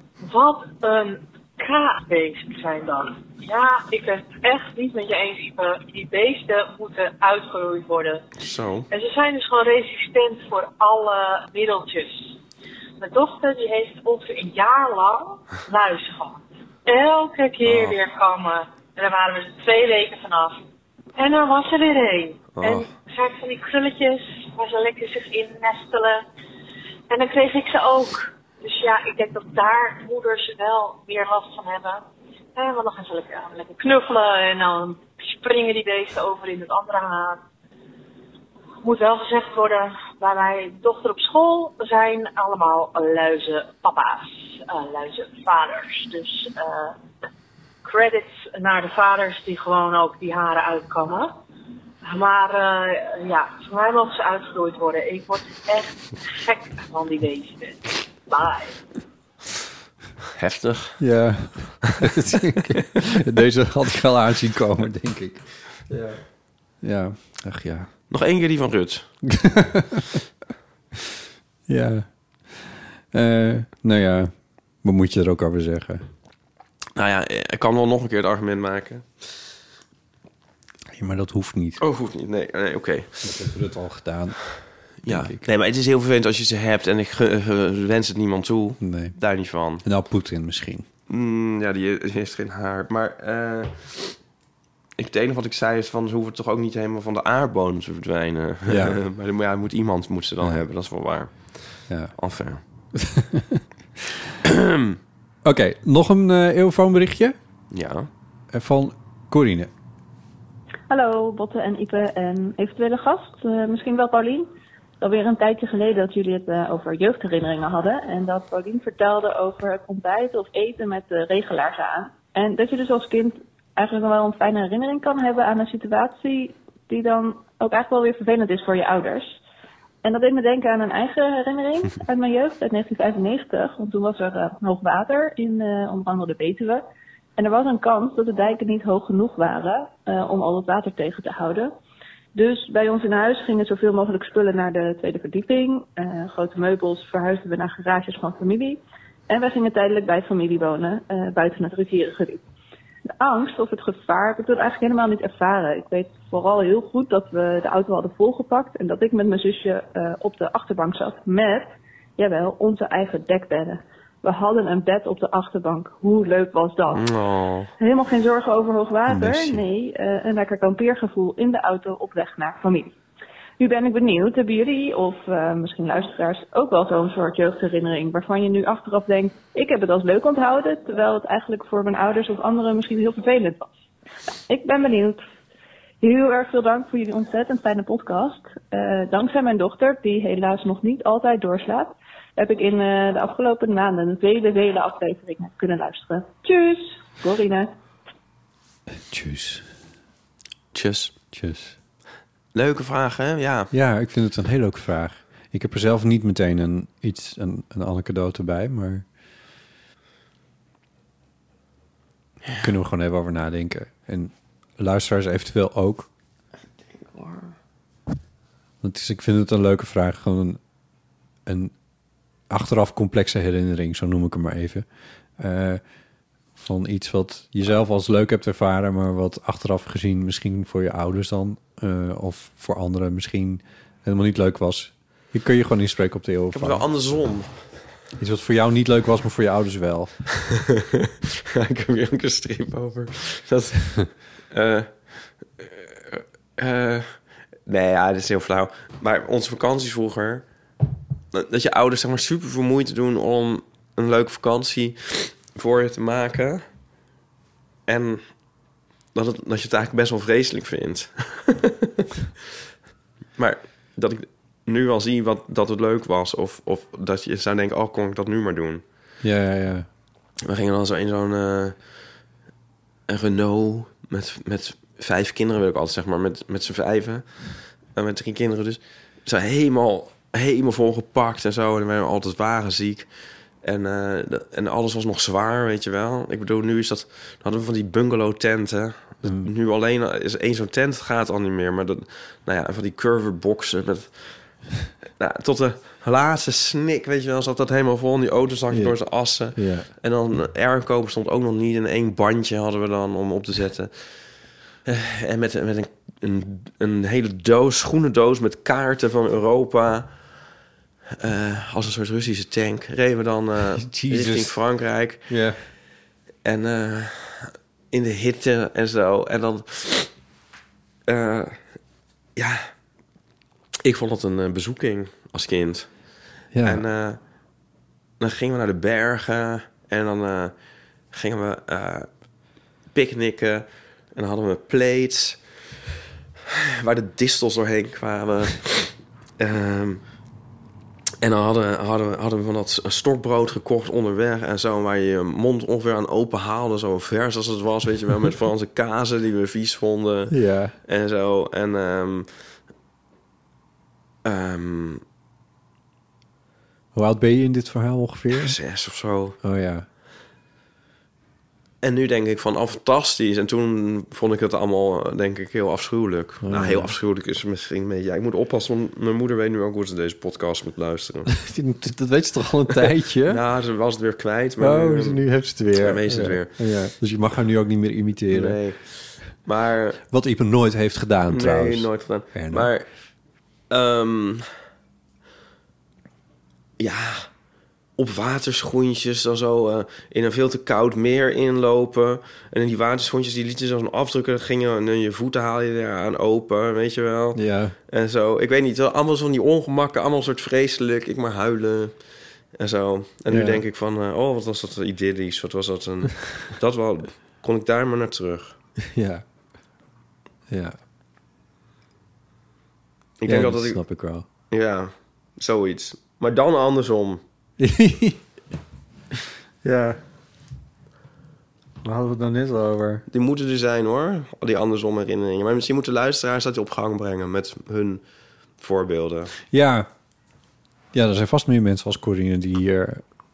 Wat een kraakbeest zijn dat. Ja, ik ben het echt niet met je eens, Ipe. Die beesten moeten uitgeroeid worden. Zo. En ze zijn dus gewoon resistent voor alle middeltjes. Mijn dochter die heeft ongeveer een jaar lang luizen gehad. Elke keer Oh. weer kammen. En dan waren we er twee weken vanaf. En dan was er weer één. Oh, En zag ik van die krulletjes waar ze lekker zich in nestelen. En dan kreeg ik ze ook. Dus ja, ik denk dat daar moeders wel meer last van hebben. En dan gaan ze lekker, lekker knuffelen en dan springen die beesten over in het andere haat. Moet wel gezegd worden, bij mijn dochter op school zijn allemaal luizen papa's, eh luizen vaders. Dus eh, credits naar de vaders die gewoon ook die haren uitkammen. Maar eh, ja, voor mij mogen ze uitgeroeid worden. Ik word echt gek van die beesten. Bye. Heftig. Ja. Deze had ik wel aanzien komen, denk ik. Ja. Ja, ach ja. Nog één keer die van Rut. Ja. Eh, nou ja, wat moet je er ook over zeggen? nou ja, ik kan wel nog een keer het argument maken. Ja, maar dat hoeft niet. Oh, hoeft niet. Nee, nee oké. Dat heeft Rut al gedaan. Ja. Nee, maar het is heel vervelend als je ze hebt en ik ge- ge- wens het niemand toe. Nee. Daar niet van. Nou, Poetin misschien. Mm, ja, die he- heeft geen haar. Maar eh, ik, het enige wat ik zei is van... ze hoeven toch ook niet helemaal van de aardbodem te verdwijnen. Ja. maar dan moet- ja, moet iemand moet ze dan hebben. Dat is wel waar. Ja. Enfin. Oké, nog een eh eeuwfoonberichtje? Ja. Van Corine. Hallo Botte en Ipe en eventuele gast, eh, misschien wel Paulien. Alweer een tijdje geleden dat jullie het eh, over jeugdherinneringen hadden. En dat Paulien vertelde over het ontbijten of eten met de regelaars aan. En dat je dus als kind eigenlijk nog wel een fijne herinnering kan hebben aan een situatie die dan ook eigenlijk wel weer vervelend is voor je ouders. En dat deed me denken aan een eigen herinnering uit mijn jeugd, uit 1995. Want toen was er eh, hoog water in eh, onder andere de Betuwe. En er was een kans dat de dijken niet hoog genoeg waren eh, om al het water tegen te houden. Dus bij ons in huis gingen zoveel mogelijk spullen naar de tweede verdieping. Eh, grote meubels verhuisden we naar garages van familie. En wij gingen tijdelijk bij familie wonen, eh, buiten het rivierengebied. De angst of het gevaar heb ik toen eigenlijk helemaal niet ervaren. Ik weet vooral heel goed dat we de auto hadden volgepakt en dat ik met mijn zusje eh, op de achterbank zat met, jawel, onze eigen dekbedden. We hadden een bed op de achterbank. Hoe leuk was dat? Oh. Helemaal geen zorgen over hoogwater. Merci. Nee, eh, een lekker kampeergevoel in de auto op weg naar familie. Nu ben ik benieuwd, hebben jullie of eh, misschien luisteraars ook wel zo'n soort jeugdherinnering waarvan je nu achteraf denkt, ik heb het als leuk onthouden, terwijl het eigenlijk voor mijn ouders of anderen misschien heel vervelend was. Nou, ik ben benieuwd. Heel erg veel dank voor jullie ontzettend fijne podcast. Eh, dankzij mijn dochter, die helaas nog niet altijd doorslaat, heb ik in eh, de afgelopen maanden vele, vele afleveringen kunnen luisteren. Tjus, Corine. Tjus. Tjus. Tjus. Leuke vraag, hè? Ja. Ja, ik vind het een hele leuke vraag. Ik heb er zelf niet meteen een, iets, een, een anekdote bij, maar... Kunnen we gewoon even over nadenken. En luisteraars eventueel ook. Want het is, ik vind het een leuke vraag. Gewoon een, een achteraf complexe herinnering, zo noem ik hem maar even. Eh, van iets wat je zelf als leuk hebt ervaren, maar wat achteraf gezien misschien voor je ouders dan eh, of voor anderen misschien helemaal niet leuk was. Je kun je gewoon inspreken op de eeuw. Ik heb het wel andersom. Iets wat voor jou niet leuk was, maar voor je ouders wel. ik heb hier ook een strip over. Dat, eh, eh, eh, nee, ja, dat is heel flauw. Maar onze vakanties vroeger... dat dat je ouders zeg maar super vermoeid doen om een leuke vakantie voor je te maken. En dat, het, dat je het eigenlijk best wel vreselijk vindt. maar dat ik nu al zie wat, dat het leuk was. Of, of dat je zou denken, oh, kon ik dat nu maar doen. Ja, ja, ja. We gingen dan zo in zo'n eh, een Renault met, met vijf kinderen, wil ik altijd zeg maar, met, met z'n vijven. En met drie kinderen dus. Zo helemaal, helemaal volgepakt en zo. En we waren altijd wagenziek. En, eh, dat- en alles was nog zwaar, weet je wel. Ik bedoel, nu is dat... Dan hadden we van die bungalow-tenten. Dus Nu alleen al- is één zo'n tent, gaat al niet meer. Maar dat, nou ja, en van die curverboxen met... Nou, tot de laatste snik, weet je wel, zat dat helemaal vol. En die auto zag je door zijn assen. Ja. En dan airco stond ook nog niet. En één bandje hadden we dan om op te zetten. Eh, En met, met een, een, een hele doos, schoenendoos met kaarten van Europa. Eh, als een soort Russische tank. Reden we dan eh Jesus. richting Frankrijk. Ja. En eh, in de hitte en zo. En dan... eh, ja, ik vond het een eh, bezoeking als kind. Ja. En eh, dan gingen we naar de bergen en dan eh, gingen we eh picknicken. En dan hadden we plates waar de distels doorheen kwamen. Ehm, en dan hadden, hadden, we- hadden we van dat stokbrood gekocht onderweg en zo, waar je je mond ongeveer aan open haalde, zo vers als het was, weet je wel, met Franse kazen die we vies vonden Ja. en zo. En ehm, ehm, Hoe oud ben je in dit verhaal ongeveer? Zes of zo. Oh ja. En nu denk ik van, oh, fantastisch. En toen vond ik het allemaal, eh, denk ik, heel afschuwelijk. nou, heel afschuwelijk is het misschien een beetje... Ja, ik moet oppassen, want mijn moeder weet nu ook hoe ze deze podcast moet luisteren. Dat weet je toch al een tijdje? ja, ze was het weer kwijt. Maar Oh, ze- nu heeft ze het weer. Nu heeft ze het Ja. weer. Ja. Dus je mag haar nu ook niet meer imiteren. eh, Nee. Maar... Wat Ipe nooit heeft gedaan trouwens. Nee, nooit gedaan. Fair Maar, ehm, ja, op waterschoentjes dan zo eh, in een veel te koud meer inlopen. En in die waterschoentjes, die lieten zo'n afdrukken, dan ging je en dan je voeten haal je eraan open, weet je wel. Ja. En zo, ik weet niet, wel allemaal zo'n die ongemakken, allemaal soort vreselijk, ik maar huilen. En zo. En nu Ja. denk ik van, eh, oh, wat was dat idyllisch, wat was dat een... dat wel, kon ik daar maar naar terug. Ja. Ja. Ik Ja, denk dat altijd snap ik wel. Ja, zoiets. Maar dan andersom. Ja. Waar hadden we het dan net over? Die moeten er zijn hoor, al die andersom herinneringen. Maar misschien moeten luisteraars dat op gang brengen met hun voorbeelden. Ja. Ja, er zijn vast meer mensen als Corine die hier...